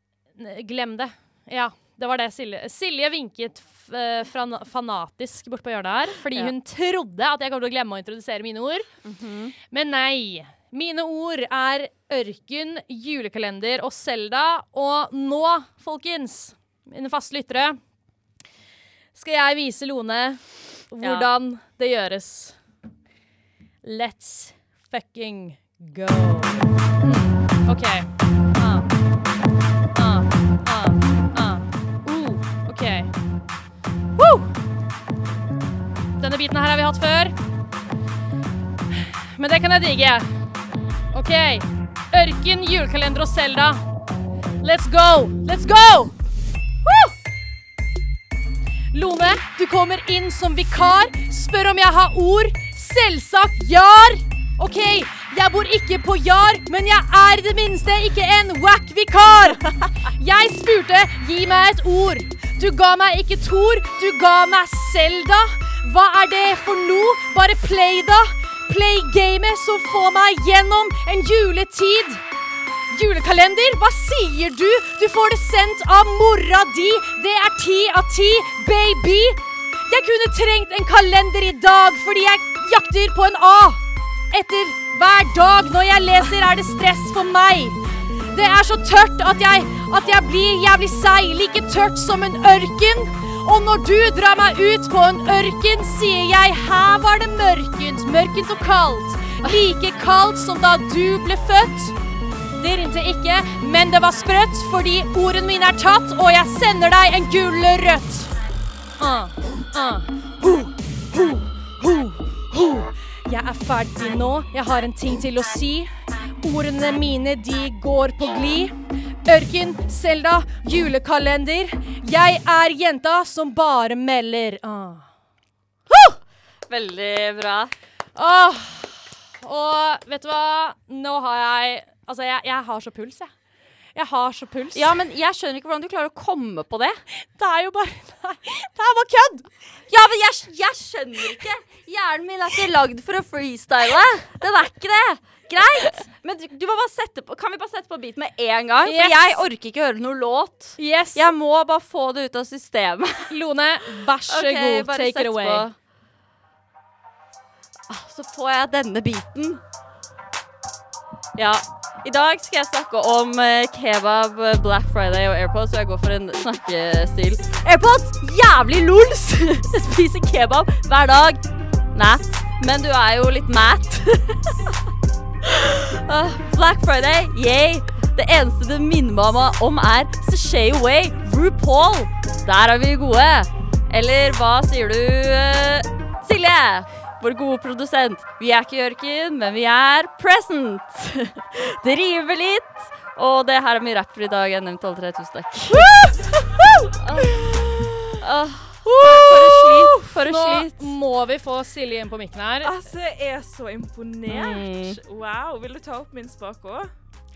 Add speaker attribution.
Speaker 1: n- Glem det. Ja, det var det Silje Silje vinket f, eh, fran- fanatisk bort på hjørnet her, fordi
Speaker 2: Ja.
Speaker 1: hun trodde at jeg kom til å glemme å introdusere mine ord. Men nei. Mine ord er ørken, julekalender og Selda. Og nå, folkens, mine faste lyttere, skal jeg vise Lone hvordan det gjøres. Let's fucking go. Mm. OK. Ah. Ah. Ah. Ah. Uh. OK. Woo! Denne biten her har vi hatt før. Men det kan jeg digge. OK. Ørken, julekalender og Selda. Let's go! Let's go! Woo! Lone, du kommer inn som vikar. Spør om jeg har ord. Selvsagt jar. OK, jeg bor ikke på Jar, men jeg er i det minste ikke en wack vikar. Jeg spurte gi meg et ord. Du ga meg ikke Tor, du ga meg Selda. Hva er det for noe? Bare play, da. Play gamet som får meg gjennom en juletid. Julekalender, hva sier du? Du får det sendt av mora di. Det er ti av ti, baby. Jeg kunne trengt en kalender i dag fordi jeg jakter på en A. Etter hver dag når jeg leser, er det stress for meg. Det er så tørt at jeg, at jeg blir jævlig seig. Like tørt som en ørken. Og når du drar meg ut på en ørken, sier jeg her var det mørkent. Mørkent og kaldt. Like kaldt som da du ble født. Det rimte ikke, men det var sprøtt, fordi ordene mine er tatt, og jeg sender deg en gulrøtt. Ah, ah. Ho, ho, ho, ho. Jeg er ferdig nå, jeg har en ting til å si. Ordene mine, de går på glid. Ørken, Selda, julekalender. Jeg er jenta som bare melder. Ah.
Speaker 2: Veldig bra.
Speaker 1: Åh. Ah. Og vet du hva? Nå har jeg Altså, jeg, jeg har så puls, jeg. Jeg har så puls.
Speaker 2: Ja, men jeg skjønner ikke hvordan du klarer å komme på det.
Speaker 1: Det er jo bare Nei, det er bare kødd!
Speaker 2: Ja, men jeg, jeg skjønner ikke. Hjernen min er ikke lagd for å freestyle. Den er ikke det. Greit. Men du, du må bare sette på, kan vi bare sette på beat med en gang?
Speaker 1: Yes.
Speaker 2: For jeg orker ikke høre noe låt.
Speaker 1: Yes.
Speaker 2: Jeg må bare få det ut av systemet.
Speaker 1: Lone, vær så
Speaker 2: Ok,
Speaker 1: god.
Speaker 2: bare
Speaker 1: Take it
Speaker 2: sett
Speaker 1: away.
Speaker 2: på. Ah, Så får jeg denne biten. Ja. I dag skal jeg snakke om eh, kebab, eh, Black Friday og AirPods, og jeg går for en snakkestil. AirPods, jævlig lols! Jeg Spiser kebab hver dag. Nat. Men du er jo litt mat. Ah, Black Friday, yay! Det eneste det minner meg om er Sashay Way, RuPaul. Der er vi gode. Eller hva sier du, eh, Silje? Vår gode produsent. Vi er ikke Jørken, men vi er present. det river litt. Og det her er mye rap for i dag. Jeg har nevnt alle tre. Tusen takk. Ah, ah, for et slit. For et
Speaker 1: Nå
Speaker 2: slit. Ah.
Speaker 1: må vi få Silje inn på mikken her.
Speaker 3: Altså, jeg er så imponert. Wow. Vil du ta opp min spak òg?